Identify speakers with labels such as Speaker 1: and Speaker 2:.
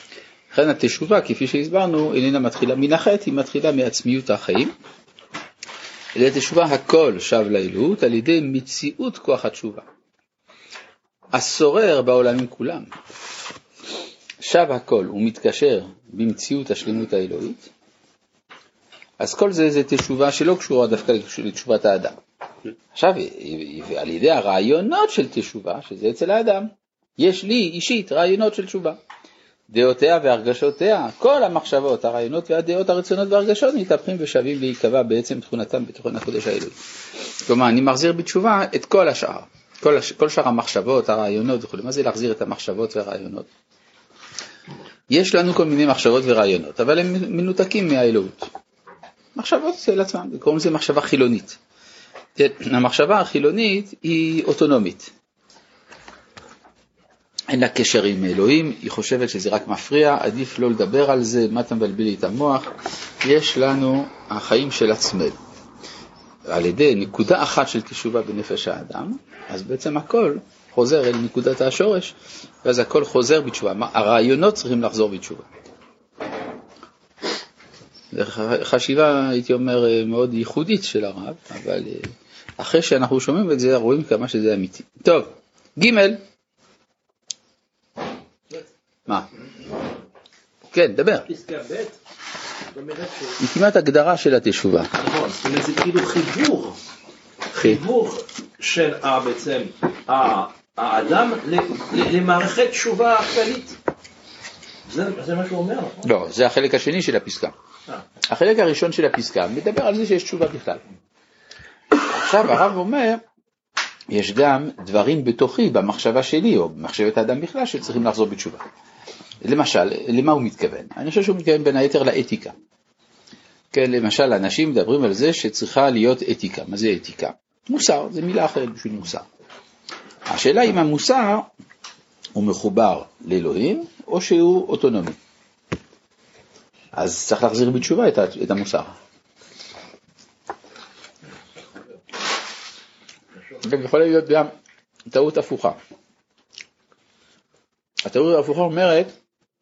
Speaker 1: לכן התשובה, כפי שהסברנו, איננה מתחילה מן החטא, היא מתחילה מעצמיות החיים. על ידי תשובה הכל שב לאלוהות על ידי מציאות כוח התשובה. השורר בעולמים כולם שב הכל ומתקשר במציאות השלמות האלוהית, אז כל זה זה תשובה שלא קשורה דווקא לתשובת האדם. עכשיו, על ידי הרעיונות של תשובה, שזה אצל האדם, יש לי אישית רעיונות של תשובה. דעותיה והרגשותיה, כל המחשבות, הרעיונות והדעות, הרצונות והרגשות מתהפכים ושווים להיקבע בעצם תכונתם בתוכן הקודש האלוהי. כלומר, אני מחזיר בתשובה את כל השאר, כל, הש... כל שאר המחשבות, הרעיונות וכו'. מה זה להחזיר את המחשבות והרעיונות? יש לנו כל מיני מחשבות ורעיונות, אבל הם מנותקים מהאלוהות. מחשבות אצל עצמם, קוראים לזה מחשבה חילונית. המחשבה החילונית היא אוטונומית. אין לה קשר עם אלוהים, היא חושבת שזה רק מפריע, עדיף לא לדבר על זה, מה אתה מבלבל לי את המוח? יש לנו החיים של עצמנו. על ידי נקודה אחת של תשובה בנפש האדם, אז בעצם הכל חוזר אל נקודת השורש, ואז הכל חוזר בתשובה. הרעיונות צריכים לחזור בתשובה. זו חשיבה, הייתי אומר, מאוד ייחודית של הרב, אבל אה, אחרי שאנחנו שומעים את זה, רואים כמה שזה אמיתי. טוב, ג' מה? כן, דבר.
Speaker 2: פסקה ב'
Speaker 1: היא כמעט הגדרה של התשובה.
Speaker 2: נכון, זאת אומרת זה כאילו חיבור, חיבור של בעצם האדם למערכת תשובה כללית. זה זה מה שהוא אומר, נכון?
Speaker 1: לא, זה החלק השני של הפסקה.
Speaker 2: אה.
Speaker 1: החלק הראשון של הפסקה מדבר על זה שיש תשובה בכלל. עכשיו הרב אומר, יש גם דברים בתוכי, במחשבה שלי, או במחשבת האדם בכלל, שצריכים לחזור בתשובה. למשל, למה הוא מתכוון? אני חושב שהוא מתכוון בין היתר לאתיקה. כן, למשל, אנשים מדברים על זה שצריכה להיות אתיקה. מה זה אתיקה? מוסר, זה מילה אחרת בשביל מוסר. השאלה אם המוסר הוא מחובר לאלוהים, או שהוא אוטונומי. אז צריך להחזיר בתשובה את המוסר. גם יכולה להיות גם טעות הפוכה. הטעות ההפוכה אומרת,